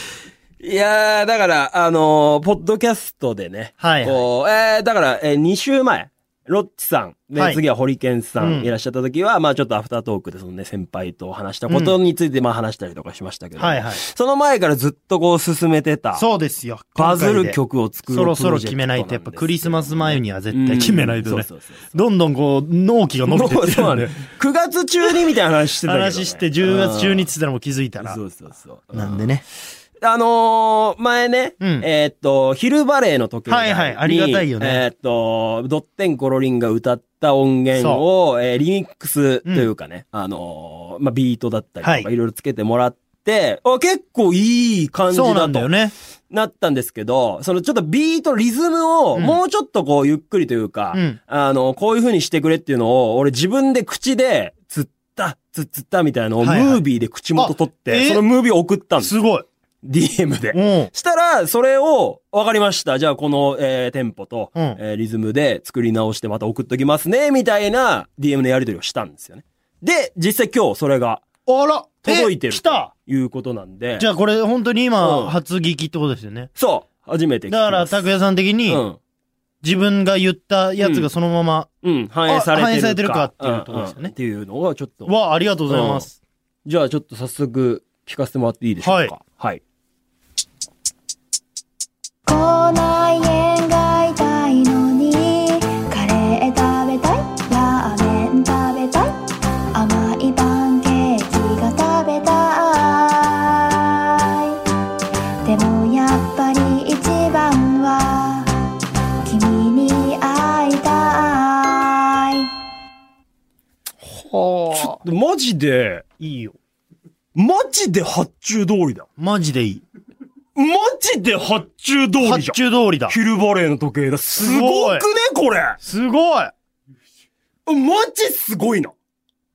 いやー、だから、あのーポッドキャストでね。はいはいこう、えー、だから、えー、2週前。ロッチさん、で、はい次はホリケンさうんんいらっしゃった時は、まあちょっとアフタートークでそのね、先輩と話したことについて、まあ話したりとかしましたけど、はいはい。その前からずっとこう進めてた、そうですよ。バズ今回るで曲を作るそろそろプロジェク決トめないと、やっぱクリスマス前には絶対うん決めないとね。そうそうそうどんどんこう、納期が伸びてもうっ てそうなるんんだでよ。9月中にみたいな話してたけど、ね。話して10月中にっつつったらもう気づいたらそ。うそうそう。なんでね。あのー前ね、うんえーっと、昼バレーの時計台にはいはいありがたいよねえーっと、ドッテンコロリンが歌った音源を、えーリミックスというかね、あのーまあ、ビートだったりとか、はいい、ろいろつけてもらって、あ結構いい感じだと。そうなんだよね。なったんですけど、そのちょっとビート、リズムをうんもうちょっとこうゆっくりというか、うんあの、こういう風にしてくれっていうのを、俺自分で口で、つった、つっつったみたいなのをムはいはいービーで口元取って、あえそのムービーを送ったんです。すごい。 DM で。うん。したら、それを、わかりました。じゃあ、この、えーテンポと、うんえーリズムで作り直してまた送っときますね、みたいな DM のやり取りをしたんですよね。で、実際今日それがあらえ届いてる来たということなんで、じゃあこれ本当にうん今、初聞きってことですよね。そう、初めて聞だきかまら、す拓也さん的に、うん。自分が言ったやつがそのまま、うん、反映されてるか。あ反映されてるかっていうとこですよねんんっていうのがちょっと。わあ、ありがとうございます。じゃあちょっと早速聞かせてもらっていいでしょうか。はい。口内炎が痛いのにカレー食べたいラーメン食べたい甘いパンケーキが食べたジで、いいよ。マジで発注通りだ。マジでいい。マジで発注通りじゃん発。注通りだ。昼バレーの時計だ。すごくね、これ。すごいマジすごいな。